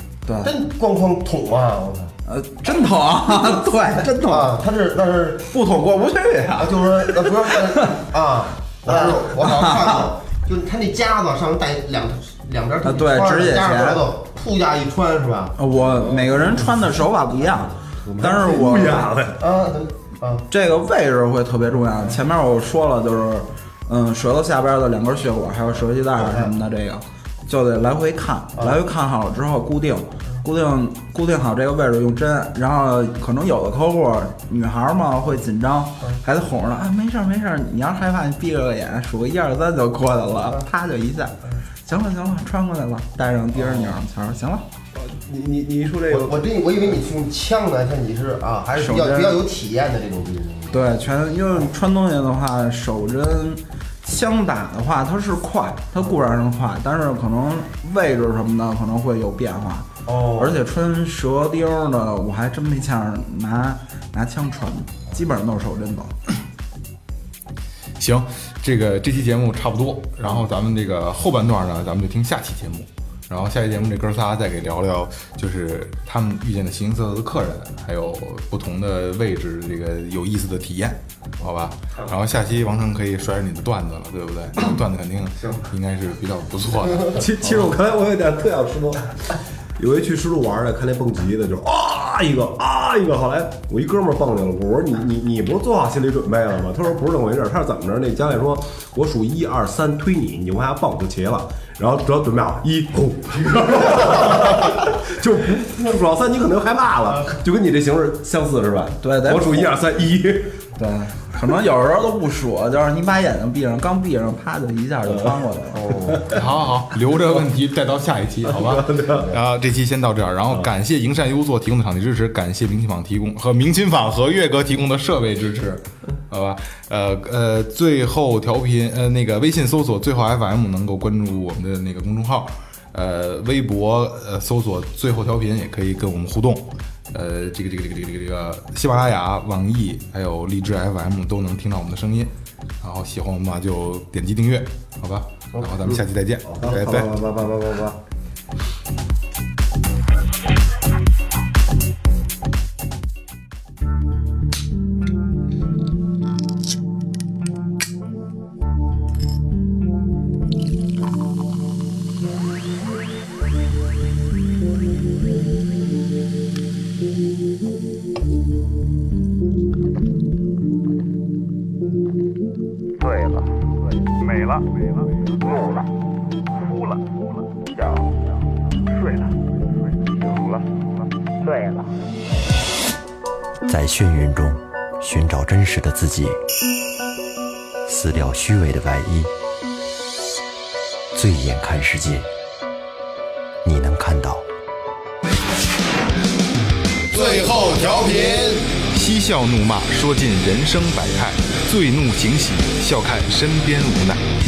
对，真咣哐捅啊！我操，呃，真捅啊， 对，真捅啊！他是那是不捅过不去啊， 就是说呃不是呃啊，我是我好像看过，就他那夹子上面带两两边儿啊对穿指甲夹钳上头，噗下一穿是吧？我每个人穿的手法不一样，但是我不一样呗啊啊，这个位置会特别重要。前面我说了，就是嗯，舌头下边的两根血管，还有舌系带啊什么的，这个就得来回看，来回看好了之后固定。固定固定好这个位置用针，然后可能有的客户女孩儿嘛会紧张，还得哄着啊，没事儿没事儿，你要是害怕你闭着个眼数个一二三就过去了，啪就一下，行了行了，穿过来了，带上第二女儿，瞧行了，你你你一说这个，我我对我以为你是用枪呢，看你是啊，还是比较手边比较有体验的这种兵。对，全因为穿东西的话，手针枪打的话，它是快，它固然是快，但是可能位置什么的可能会有变化。哦而且穿蛇钉儿的，我还真没见着拿拿枪穿的，基本上都是手针走。行，这个这期节目差不多，然后咱们这个后半段呢，咱们就听下期节目。然后下期节目这哥仨再给聊聊，就是他们遇见的形形色色的客人，还有不同的位置这个有意思的体验，好吧？然后下期王成可以甩着你的段子了，对不对？你的段子肯定应该是比较不错的。其其实我刚才我有点特想说，有一去湿路玩儿的，看那蹦极的就啊一个啊一个，后来我一哥们儿蹦去了，我说你你你不是做好心理准备了吗？他说不是这么回事儿，他是怎么着？那教练说，我数一二三推你，你就往下蹦就齐了，然后只要准备好一轰， 就不数到三你可能害怕了，就跟你这形式相似是吧？对，咱我数一二三一，对，可能有时候都不数，就是你把眼睛闭上，刚闭上，啪就一下就穿过去了。好 好好，留着问题再到下一期，好吧？然后这期先到这儿，然后感谢营善优作提供的场地支持，感谢明琴坊提供和明琴坊和月哥提供的设备支持，好吧？呃呃，最后调频呃那个微信搜索最后 FM 能够关注我们的那个公众号，呃，微博呃搜索最后调频也可以跟我们互动。呃，这个这个这个这个这个这个喜马拉雅、网易还有荔枝 FM 都能听到我们的声音，然后喜欢我们的话就点击订阅，好吧？然后咱们下期再见，拜拜。拜拜拜拜拜。醉了，美了，怒了，哭了，笑了，睡了，醒了，醉了。在眩晕中寻找真实的自己，撕掉虚伪的外衣，醉眼看世界，你能看到。最后调频，嬉笑怒骂，说尽人生百态；醉怒行喜，笑看身边无奈。